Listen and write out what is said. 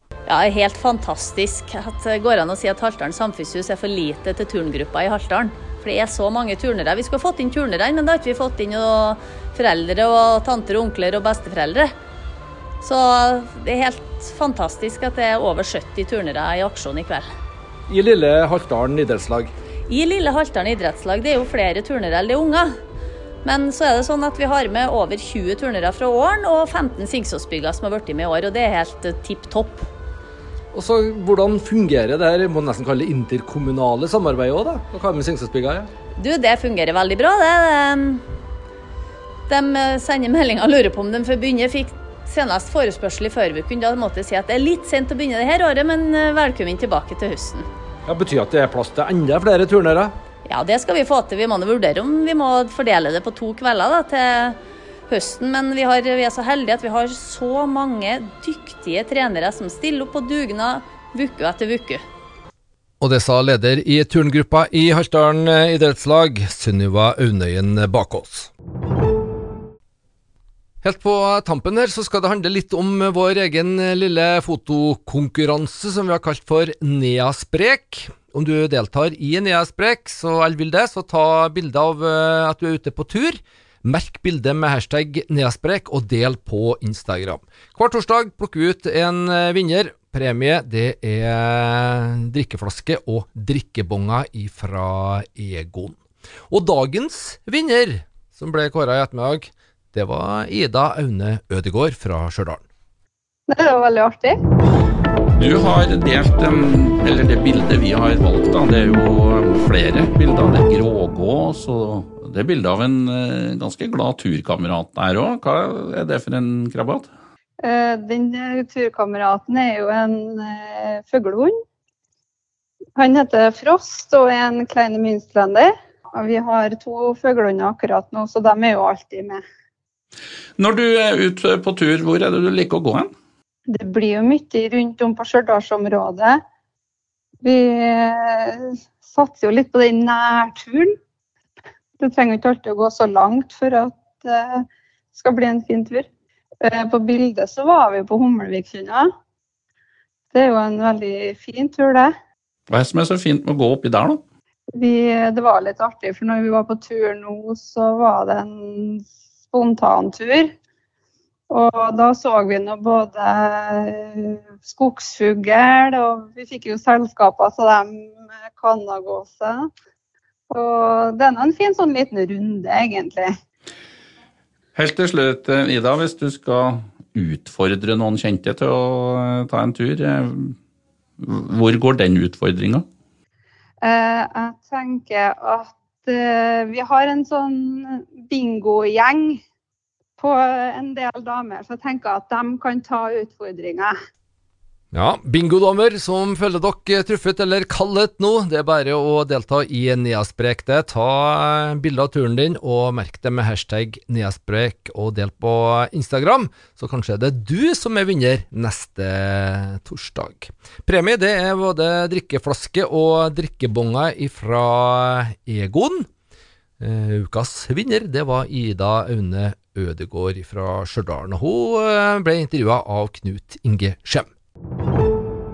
Ja, det er helt fantastisk at det går an å si at Haltdalen samfunnshus er for lite til turngruppa i Haltdalen. For det er så mange turnere. Vi skulle fått inn turnere, men da har ikke vi fått inn foreldre og tanter og onkler og besteforeldre. Så det er helt fantastisk at det er over 70 turnere i aksjon i kveld. I lille Haltdalen idrettslag? I lille Haltdalen idrettslag. Det er jo flere turnere enn det er unger. Men så er det sånn at vi har med over 20 turnere fra Åren og 15 Singsåsbygger som har blitt med i år, og det er helt tipp topp. Og så Hvordan fungerer det her, må nesten kalle det interkommunale samarbeidet òg, da? Hva med Singsåsbygda? Ja? Du, det fungerer veldig bra, det. De sender meldinger og lurer på om de begynne. Fikk senest forespørsel i forrige uke. Da måtte jeg si at det er litt sent å begynne det her året, men velkommen tilbake til høsten. Ja, Betyr at det er plass til enda flere turnere? Ja, det skal vi få til. Vi må vurdere om vi må fordele det på to kvelder da, til høsten. Men vi, har, vi, er så heldige at vi har så mange dyktige trenere som stiller opp på dugnad uke etter uke. Og det sa leder i turngruppa i Haltdalen idrettslag, Sunniva Aunøyen Bakås. Helt på tampen her så skal det handle litt om vår egen lille fotokonkurranse som vi har kalt for Neasprek. Om du deltar i Neasprek, så eller vil det, så ta bilde av at du er ute på tur. Merk bildet med hashtag neasprek og del på Instagram. Hver torsdag plukker vi ut en vinner. Premie det er drikkeflaske og drikkebonger fra Egon. Og dagens vinner, som ble kåra i ettermiddag, det var Ida Aune Ødegård fra Stjørdal. Det var veldig artig. Du har delt, eller det bildet vi har valgt, da, det er jo flere bilder. Det er grågås og det er bilde av en ganske glad turkamerat der òg. Hva er det for en krabat? Den turkameraten er jo en fuglehund. Han heter Frost og er en kleine münsterlender. Vi har to fuglehunder akkurat nå, så de er jo alltid med. Når du er ute på tur, hvor er det du liker å gå hen? Det blir jo mye rundt om på Stjørdalsområdet. Vi satser jo litt på den nærturen. Du trenger ikke alltid å gå så langt for at det skal bli en fin tur. På bildet så var vi på Hummelviksunda. Det er jo en veldig fin tur, det. Hva er det som er så fint med å gå oppi der, da? Vi, det var litt artig, for når vi var på tur nå, så var det en spontantur. Og da så vi nå både skogsfugl, og vi fikk jo selskaper av dem kannagåse. Og det er en fin sånn liten runde, egentlig. Helt til slutt, eh, Ida, hvis du skal utfordre noen kjente til å eh, ta en tur, eh, hvor går den utfordringa? Eh, jeg tenker at eh, vi har en sånn bingogjeng på en del damer, jeg tenker at de kan ta utfordringer. Ja, bingodommer som følger dere truffet eller kallet nå, det er bare å delta i Neasprek. Ta bilde av turen din og merk det med hashtag Neasprek og del på Instagram, så kanskje er det du som er vinner neste torsdag. Premie det er både drikkeflaske og drikkebonger fra Egon. Uh, ukas vinner det var Ida Aune Ødegård fra Stjørdal. Hun eh, ble intervjua av Knut Inge Skjem.